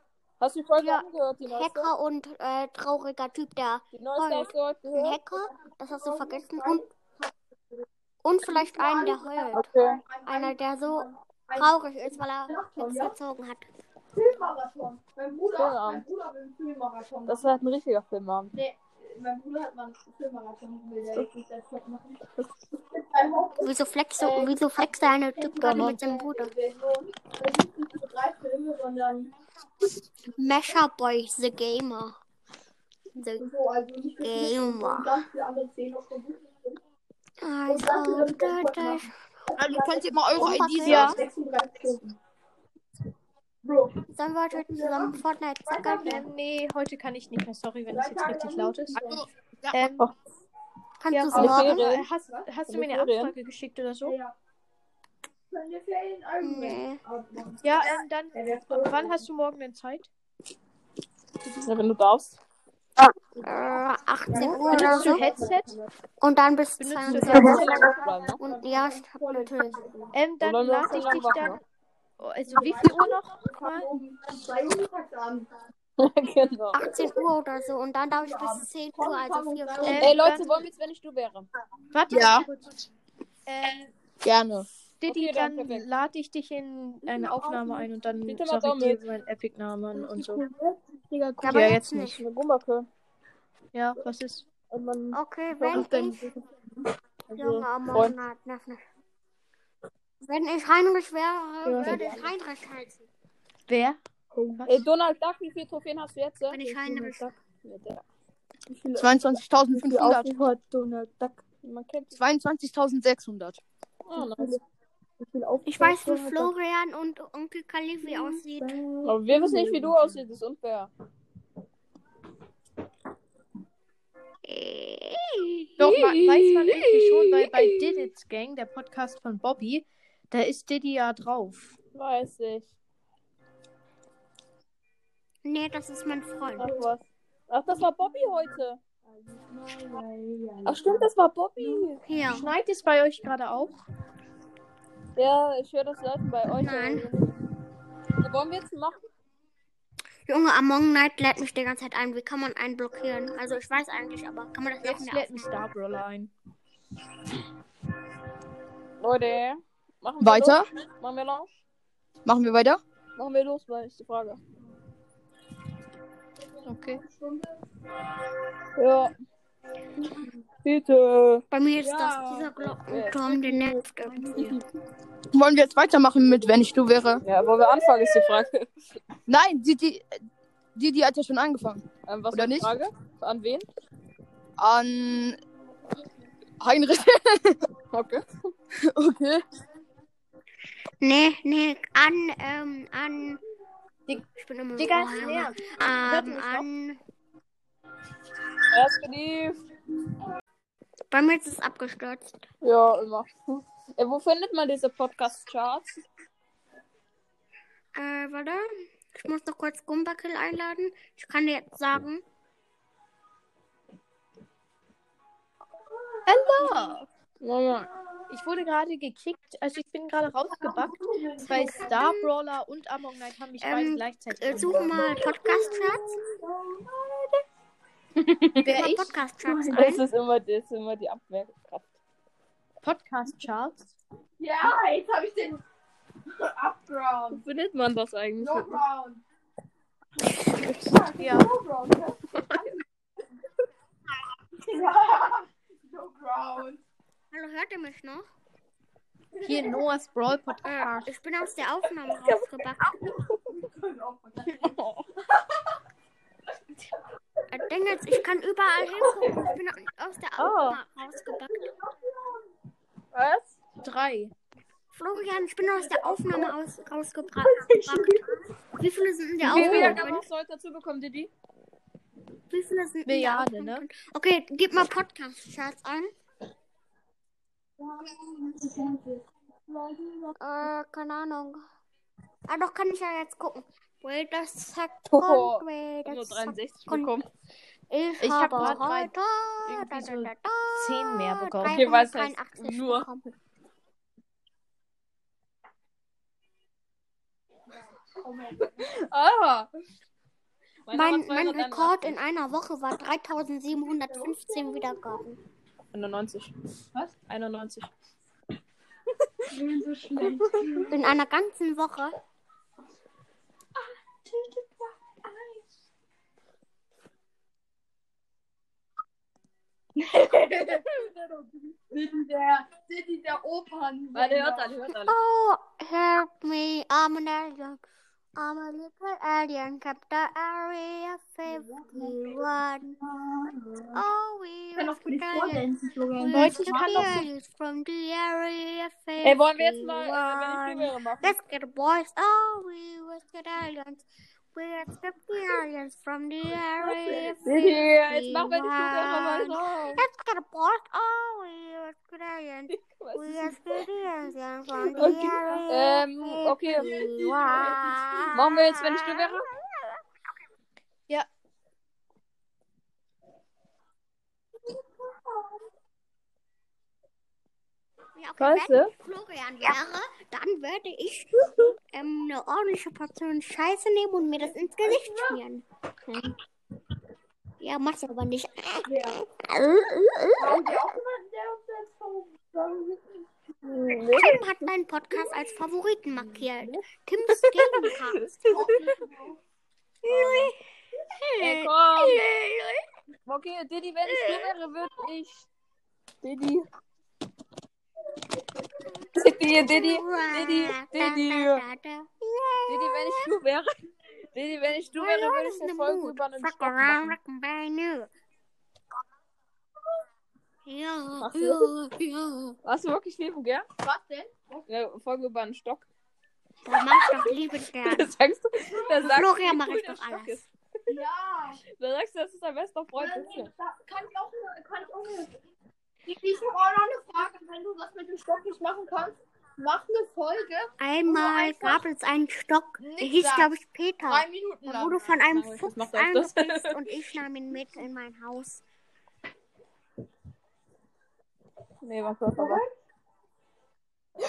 Hast du die Folge Ja. angehört, die neueste? Hacker und äh, trauriger Typ, der Die neueste hast du heute ein gehört? Hacker, das hast du vergessen. Und, und vielleicht einen, der heult. Okay. Einer, der so traurig ist, weil er nichts gezogen hat. Filmmarathon. Mein Bruder, mein Filmabend. Bruder will einen Filmmarathon. Das ist halt ein richtiger Filmabend. nee, mein Bruder hat mal einen Filmmarathon will der jetzt nicht selbst machen. Bei Hope Wieso flext, du, wieso flext der eine Typ gerade mit seinem Bruder? Version. Da gibt nicht nur drei Filme, sondern Mesher Boy, The Gamer. The so, also nicht wirklich. Und Gamer. ganz viele andere Szenen auch schon gut. Also, da, da. Also könnt ihr mal eure Gumbacke. ID sagen. 36 Stunden. Bro, Sollen wir heute zusammen Fortnite zocken? Ähm, nee, heute kann ich nicht mehr. Sorry, wenn drei es jetzt Tage richtig lang laut ist. Also, Ähm, ja, Kannst du aber- es Eine machen? Ferien. aber hast, hast du mir eine Ferien. Abfrage geschickt oder so? ja. Können wir Ferien allgemein Nee. ausmachen? Ja, ähm, dann. Ja, wir- Wann hast du morgen denn Zeit? Ja, wenn du darfst. Äh, 18 Uhr oder Benutzt du so. Headset? Ähm, Und dann bis Benutzt du 22 Bleiben, Uhr. Headset? ne? Und ja, ich hab natürlich. Ähm, dann Oder lade ich lass dich ihn dann. machen. Oh, Also wie viel Uhr noch? Mal? Um 2 Uhr Mittagabend. genau. 18 Uhr oder so. Und dann darf ich bis 10 Uhr, also 4 Stunden. Ähm, Ey, Leute, dann- wollen wir jetzt, wenn ich du wäre? Warte Ja. mal kurz. Ähm, Gerne. Diddy, Okay, dann dann perfekt. lade ich dich in eine Aufnahme ein und dann Bitte mal sag ich dir damit. meinen Epic-Namen und so. Digga, Ja, guck aber Ja, jetzt jetzt nicht. Eine Gummacke. Ja, was ist? Und man Okay, Doch, wenn dann- ich. Junge, oh am Also, Freund. Monat, ne, ne. Wenn ich Heinrich wäre, Ja. würde ich Heinrich heißen. Wer? Ey, Donald Duck, wie viele Trophäen hast du jetzt? Wenn ich Heinrich. Ja, der. 22.500. Aufgehört, Donald Duck. Man kennt sich. 22.600. Ah, nice. Ich weiß, wie Florian und Onkel Kalifi aussieht. Aber wir wissen nicht, wie du aussiehst. Das ist unfair. Äh, Doch, ma weiß man eigentlich schon, weil bei Didits Gang, der Podcast von Bobby, da ist Diddy ja drauf. Weiß ich. Nee, das ist mein Freund. Ach was. Ach, das war Bobby heute. Ach stimmt, das war Bobby. Hier. Schneit es bei euch gerade auch? Ja, ich höre das Leuten bei euch. Nein. Ja, Wollen wir jetzt machen? Junge, Among Knight lädt mich die ganze Zeit ein. Wie kann man einen blockieren? Also, ich weiß eigentlich, aber kann man das auch Jetzt lädt ein nicht Starbrawler ein. Leute. Machen wir Weiter? Los? Machen wir los? Machen wir weiter? Machen wir los, weil ist die Frage. Okay. Ja. Bitte. Bei mir ist Ja. das dieser Glockenturm, der nervt irgendwie. Wollen wir jetzt weitermachen mit, wenn ich du wäre? Ja, wollen wir anfangen, ist die Frage. Nein, die, die, die, die hat ja schon angefangen. Ähm, was Oder war die nicht? Frage? An wen? An Heinrich. Okay. Okay. Nee, nee, an, ähm, an. Ich bin immer Digga, oh, es Junge. nervt. Hört ihr Ähm, mich an. Erst geliebt. Bei mir ist es abgestürzt. Ja, immer. Ey, wo findet man diese Podcast-Charts? Äh, warte. Ich muss noch kurz Gumbakill einladen. Ich kann dir jetzt sagen. Hello! Mama. Ich wurde gerade gekickt, also ich bin gerade rausgebackt, weil Starbrawler und Among Knight haben mich beide Ähm, Äh, gleichzeitig. such mal Podcast-Charts. Wer Mal ich? Podcast-Charts Das äh, ein. ist immer, das ist immer die Abwehrkraft. Podcast-Charts? Ja, jetzt habe ich den Upground. findet man das eigentlich? No Ground. Ja. No Ground. ne? Ja. No Ground. Hallo, hört ihr mich noch? Hier Noah's Brawl Podcast. Äh, ich bin aus der Aufnahme rausgebackt. Äh, Ding jetzt, ich kann überall hingucken. Ich bin aus der Oh. Aufnahme rausgebackt. Was? Drei. Florian, ich bin aus der Aufnahme aus, rausgebackt. Wie viele sind in der Wie viele Aufnahme? haben wir heute dazu bekommen, Didi? Wie viele sind in der Milliarde, Aufnahme? ne? Okay, gib mal Podcast-Charts an. Äh, keine Ahnung. Ah, doch, kann ich ja jetzt gucken. Wait a second, Oh, wait a Nur second. 63 bekommen. Ich, Ich hab habe grad drei- heute irgendwie so da, da, da, zehn mehr bekommen. Okay, was heißt 383 nur? bekommen. Ah! Mein, mein Rekord in einer Woche war 3715 Wiedergaben. 91. Was? 91. In einer ganzen Woche. Sind der, sind der Opern. Warte, hört alle, hört alle. Oh, help me, I'm an alien. I'm a little alien, Captain Area 51. Oh, we kann auch für die Vordancen sogar. We Leute, used to kann be doch so- aliens from the Area 51. Ey, wollen wir jetzt mal, äh, wenn ich Premiere machen? Let's get the boys. Oh, we was get aliens. We escaped the aliens from the area. Ja, jetzt machen wir die Schule 51. einfach Let's get the boys. Oh, we was get aliens. We weiter. escaped the aliens from the Okay, area. Ähm, okay. 51. Machen wir jetzt, wenn ich du wäre? Ja. Ja, okay, Weißt wenn du? ich Florian wäre, dann würde ich ähm, eine ordentliche Portion Scheiße nehmen und mir das ins Gesicht schmieren. Hm. Ja, mach's aber nicht. Haben die auch jemanden, der uns jetzt vom Song Tim hat meinen Podcast als Favoriten markiert. Tim's Gamecast. Ja, komm. Okay, Diddy, wenn ich du wäre, würde ich. Diddy. Diddy, Diddy, Diddy, Diddy. Didi, wenn ich du wäre. Didi, wenn ich du wäre, würde ich eine Folge über einen Fuck Stock machen. around, rock and buy new. Ja, Machst ja, ja. Hast du wirklich Leben, gell? Was denn? Eine Folge über einen Stock. Da mach doch liebe Sterne. Da sagst du, da sagst Florian, du, mach wie cool ich der doch Stock alles. ist. Ja. Da sagst du, das ist dein bester Freund. Oder Ist nee, er. da kann ich auch eine, kann ich auch eine. Ich habe auch noch eine Frage, wenn du das mit dem Stock nicht machen kannst, mach eine Folge, Einmal gab es einen Stock, der Nichts hieß, sagen. glaube ich, Peter. drei Minuten Er lang. wurde von einem Das Fuchs macht er öfters. angepisst und ich nahm ihn mit in mein Haus. Nee, was war's aber.